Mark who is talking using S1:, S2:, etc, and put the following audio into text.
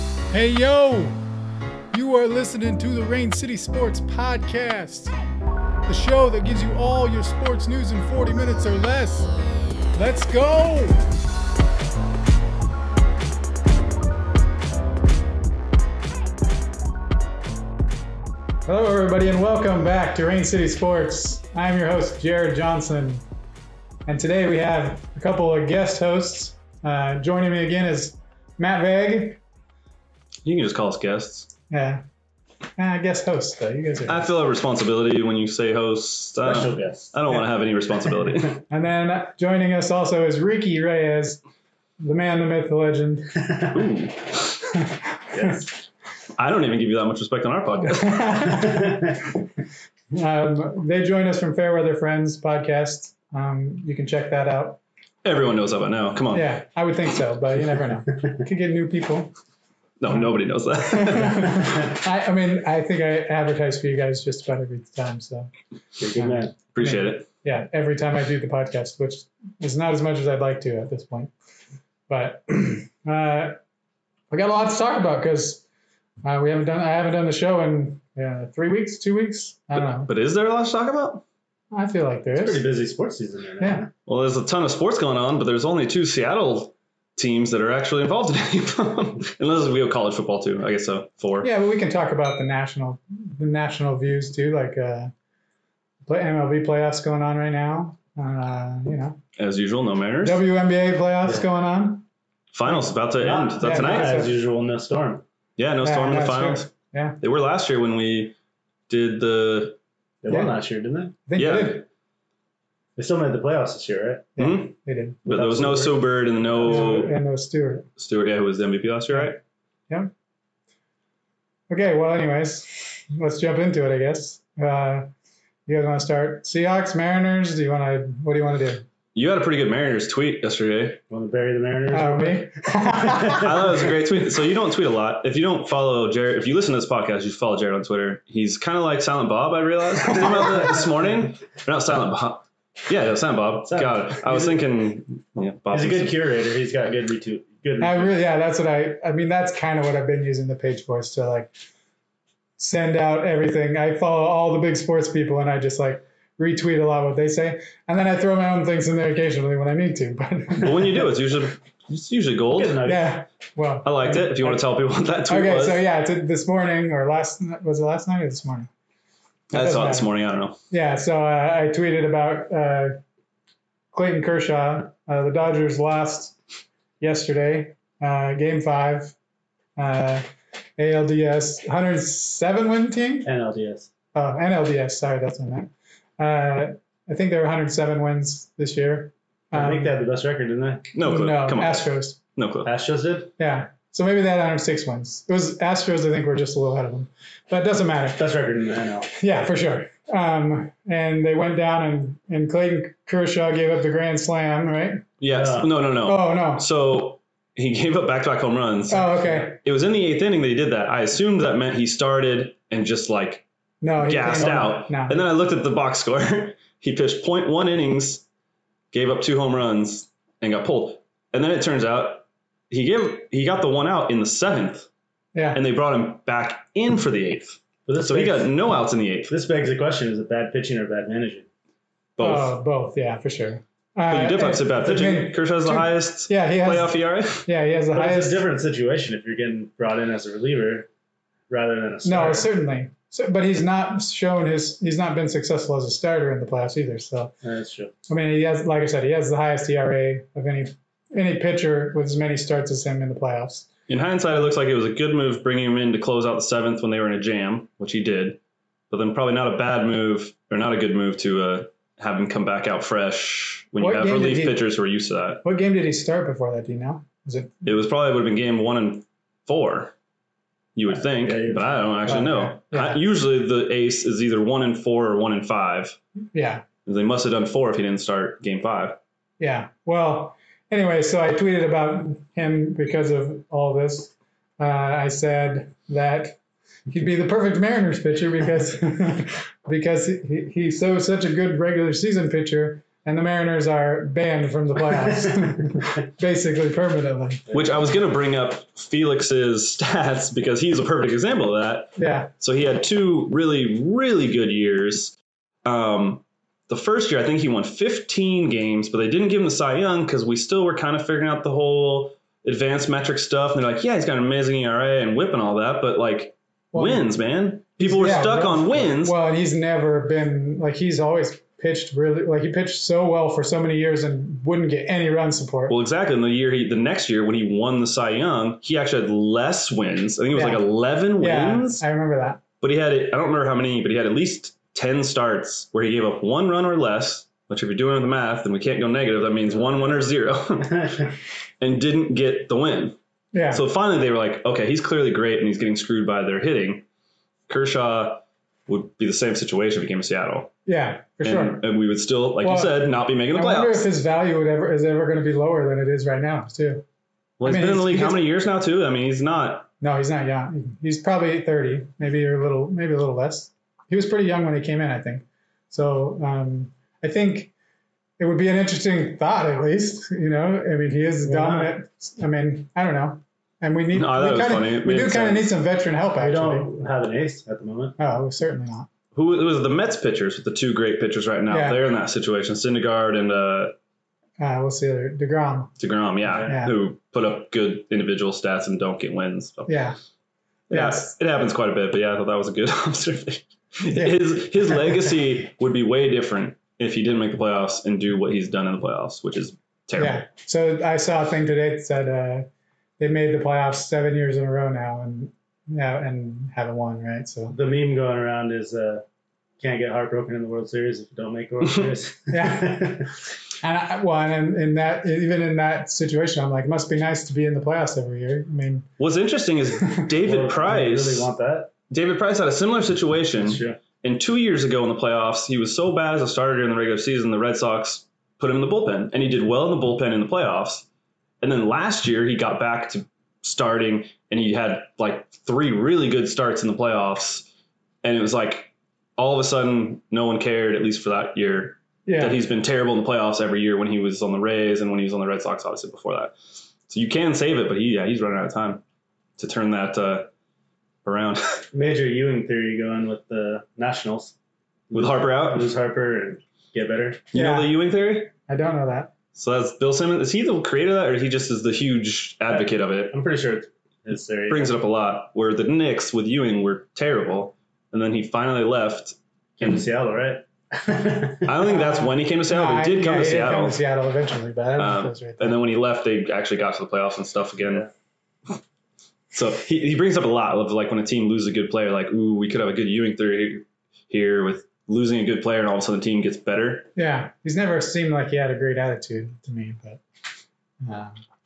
S1: Hey yo! You are listening to the Rain City Sports Podcast, the show that gives you all your sports news in 40 minutes or less. Let's go! Hello, everybody, and welcome back to Rain City Sports. I'm your host, Jared Johnson, and today we have a couple of guest hosts. Uh, joining me again is Matt Vag.
S2: You can just call us guests.
S1: Yeah. Ah, I guess host though. You guys are.
S2: I feel a responsibility when you say host. I
S3: Special
S2: don't,
S3: guest.
S2: I don't want to have any responsibility.
S1: and then joining us also is Ricky Reyes, the man, the myth, the legend.
S2: Ooh.
S3: Yes.
S2: I don't even give you that much respect on our podcast.
S1: um, they join us from Fairweather Friends podcast. Um, you can check that out.
S2: Everyone knows that by now. Come on.
S1: Yeah, I would think so, but you never know. Could get new people.
S2: No, nobody knows that.
S1: I, I mean, I think I advertise for you guys just about every time. So
S3: You're a good man.
S2: Appreciate it.
S1: yeah, every time I do the podcast, which is not as much as I'd like to at this point. But uh, we got a lot to talk about because uh, we haven't done I haven't done the show in uh, three weeks, two weeks. I don't know.
S2: But is there a lot to talk about?
S1: I feel like there
S3: It's pretty
S1: is.
S3: busy sports season there now.
S1: Yeah.
S2: Well, there's a ton of sports going on, but there's only two Seattle teams that are actually involved in any of them. Unless we have college football too. I guess so. Four.
S1: Yeah, but we can talk about the national the national views too, like uh, play MLB playoffs going on right now. Uh, you know,
S2: As usual, no manners.
S1: WNBA playoffs
S3: Yeah.
S1: going on.
S2: Finals about to end.
S3: Not-
S2: Is
S1: yeah,
S2: that
S3: Not
S2: tonight?
S3: as usual, no storm.
S2: Yeah, no
S1: Yeah,
S2: storm in the
S1: yeah, sure.
S2: finals.
S1: Yeah.
S2: They were last year when we did the
S3: They
S1: Yeah.
S3: won last year, didn't they?
S1: I think
S2: Yeah.
S1: they did.
S3: They still made the playoffs this year, right?
S1: Yeah,
S2: Mhm.
S1: they did.
S2: But there was no
S3: Without
S2: Sue Bird and no
S1: and no Stewart.
S2: Stewart, yeah, who was the MVP last year, right?
S1: Okay, well, anyways, let's jump into it, I guess. Uh, you guys want to start Seahawks, Mariners? Do you want to? What do you want to do?
S2: You had a pretty good Mariners tweet yesterday.
S3: Want to bury the Mariners?
S1: Uh, me?
S2: I
S1: Uh,
S2: thought it was a great tweet. So you don't tweet a lot. If you don't follow Jared, if you listen to this podcast, you follow Jared on Twitter. He's kind of like Silent Bob. I realized Did you know that this morning. Or not Silent Bob. Yeah, no, Silent Bob.
S3: Silent
S2: God, I was thinking. Yeah, Bob.
S3: He's a
S2: Simpson.
S3: good curator. He's got good retweet. Good.
S1: I
S3: retweet.
S1: really, yeah, that's what I. I mean, that's kind of what I've been using the page for, is to like send out everything. I follow all the big sports people, and I just like retweet a lot what they say, and then I throw my own things in there occasionally when I need to. But
S2: But when you do, it's usually it's usually gold.
S3: Good nugget.
S1: yeah, well,
S2: I liked it. If you want to tell people what that tweet
S1: okay,
S2: was,
S1: so yeah, t- this morning or last was it last night or this morning?
S2: I
S1: doesn't
S2: saw it
S1: matter.
S2: this morning. I don't know.
S1: Yeah, so uh, I tweeted about uh, Clayton Kershaw. Uh, the Dodgers lost yesterday, uh, game five. Uh, ALDS, 107 win team?
S3: NLDS.
S1: Oh, NLDS, sorry, that's what I meant. Uh, I think there were 107 wins this year.
S3: I think
S1: Um,
S3: they had the best record, didn't they?
S2: No clue.
S1: No,
S2: Come on.
S1: Astros.
S2: No clue.
S3: Astros did.
S1: Yeah. So maybe they had 106 wins. It was Astros, I think, were just a little ahead of them. But it doesn't matter.
S3: Best record in the NL.
S1: Yeah, for sure. Um, and they went down, and, and Clayton Kershaw gave up the grand slam, right?
S2: Yes.
S3: Yeah.
S2: No. No. No.
S1: Oh no.
S2: So he gave up back-to-back home runs.
S1: Oh, okay.
S2: It was in the eighth inning that he did that. I assumed that meant he started and just like
S1: No, Oh, he
S2: gassed
S1: came-
S2: out.
S1: No.
S2: And then I looked at the box score. he pitched 0.1 innings, gave up two home runs, and got pulled. And then it turns out he gave he got the one out in the seventh,
S1: Yeah.
S2: and they brought him back in for the eighth.
S3: But this
S2: So he
S3: begs,
S2: got no outs in the eighth.
S3: this begs the question: Is it bad pitching or bad managing?
S2: Both.
S1: Oh, both. Yeah, for sure. Uh,
S2: but you did have to bad
S1: I mean,
S2: pitching. Kershaw's the
S1: two-
S2: highest
S1: Yeah, he has.
S2: playoff E ERA.
S1: Yeah, he has the
S3: But it's a
S1: highest.
S3: different situation if you're getting brought in as a reliever rather than a starter.
S1: No, certainly. So, but he's not shown his. He's not been successful as a starter in the playoffs either. So
S3: Uh, That's true.
S1: I mean, he has. Like I said, he has the highest ERA of any any pitcher with as many starts as him in the playoffs.
S2: In hindsight, it looks like it was a good move bringing him in to close out the seventh when they were in a jam, which he did. But then probably not a bad move or not a good move to uh, have him come back out fresh when
S1: What
S2: you have
S1: game did
S2: relief
S1: he-
S2: pitchers who are used to that.
S1: What game did he start before that? Do you know? Is it?
S2: It was probably would have been game one and four, you would think,
S3: Yeah, you'd
S2: but I don't actually
S1: Okay.
S2: know.
S1: Yeah.
S2: I- usually the ace is either one and four or one and five.
S1: Yeah.
S2: They must have done four if he didn't start game five.
S1: Yeah. Well, anyway, so I tweeted about him because of all this. Uh, I said that he'd be the perfect Mariners pitcher because because he, he's so such a good regular season pitcher and the Mariners are banned from the playoffs basically permanently.
S2: Which I was going to bring up Felix's stats because he's a perfect example of that.
S1: Yeah,
S2: So he had two really, really good years. Um, the first year, I think he won 15 games, but they didn't give him the Cy Young because we still were kind of figuring out the whole advanced metric stuff. And they're like, yeah, he's got an amazing ERA and whip and all that, but like
S1: Well,
S2: wins, man. People were
S1: yeah,
S2: stuck
S1: well-
S2: on wins.
S1: Well, and he's never been like he's always pitched really like he pitched so well for so many years and wouldn't get any run support.
S2: Well, exactly. And the year he, the next year when he won the Cy Young, he actually had less wins. I think it was
S1: Yeah.
S2: like 11
S1: yeah,
S2: wins,
S1: I remember that.
S2: but he had, I don't remember how many, but he had at least 10 starts where he gave up one run or less, which if you're doing the math, then we can't go negative. That means one, one, or zero, and didn't get the win.
S1: Yeah,
S2: So finally they were like, okay, he's clearly great and he's getting screwed by their hitting. Kershaw would be the same situation if he came to Seattle.
S1: yeah, for
S2: and,
S1: sure.
S2: and we would still, like
S1: Well,
S2: you said, not be making the
S1: I wonder if
S2: playoffs.
S1: his value would ever is ever going to be lower than it is right now too.
S2: Well, he's
S1: I
S2: been
S1: mean,
S2: in
S1: he's-
S2: the league
S1: he
S2: how
S1: gets-
S2: many years now, too? I mean, he's not
S1: No, he's not young. He's probably thirty, maybe a little, maybe a little less. He was pretty young when he came in, I think. So um, I think it would be an interesting thought, at least. You know, I mean, he is
S3: Why not?
S1: dominant. I mean, I don't know. And we need,
S2: No, I thought it
S1: we,
S2: was
S1: kinda,
S2: funny. It
S1: we
S2: made
S1: do kind of
S2: sense.
S1: need some veteran help,
S3: we
S1: actually.
S3: don't have an ace at the moment.
S1: Oh, certainly not.
S2: Who it was the Mets pitchers with the two great pitchers right now?
S1: Yeah.
S2: They're in that situation, Syndergaard and uh,
S1: Uh, we'll see later. Degrom.
S2: Degrom, yeah,
S1: Yeah.
S2: who put up good individual stats and don't get wins. So,
S1: Yeah.
S2: yeah,
S1: Yes.
S2: it happens quite a bit. But yeah, I thought that was a good observation.
S1: Yeah.
S2: His his legacy would be way different if he didn't make the playoffs and do what he's done in the playoffs, which is terrible.
S1: Yeah. So I saw a thing today that said uh, they made the playoffs seven years in a row now and now and haven't won, right? So
S3: The meme going around is uh, can't get heartbroken in the World Series if you don't make the World Series.
S1: Yeah. and I, well, and in, in that even in that situation, I'm like, must be nice to be in the playoffs every year. I mean,
S2: What's interesting is David
S3: Well, do you
S2: Price.
S3: really want that?
S2: David Price had a similar situation.
S3: That's true.
S2: And two years ago in the playoffs, he was so bad as a starter during the regular season, the Red Sox put him in the bullpen. And he did well in the bullpen in the playoffs. And then last year, he got back to starting and he had like three really good starts in the playoffs. And it was like all of a sudden, no one cared, at least for that year,
S1: yeah,
S2: that he's been terrible in the playoffs every year when he was on the Rays and when he was on the Red Sox, obviously before that. So you can save it, but he, yeah, he's running out of time to turn that uh, around
S3: Major Ewing theory going with the Nationals.
S2: with Harper out.
S3: Lose Harper and get better.
S2: You
S1: Yeah.
S2: know the Ewing theory?
S1: I don't know that.
S2: So that's Bill Simmons. Is he the creator of that, or he just is the huge advocate of it?
S3: I'm pretty sure it's his theory.
S2: Brings it up a lot. Where the Knicks with Ewing were terrible, and then he finally left.
S3: Came to Seattle, right?
S2: I don't think that's when he came to Seattle.
S1: No,
S2: but he did
S1: I-
S2: come
S1: yeah,
S2: to
S1: he did
S2: Seattle, Um,
S1: come to Seattle eventually, but I don't know if it was right there.
S2: and then when he left, they actually got to the playoffs and stuff again. So he, he brings up a lot of like when a team loses a good player, like ooh, we could have a good Ewing theory here with losing a good player, and all of a sudden the team gets better.
S1: yeah, he's never seemed like he had a great attitude to me, but. Um,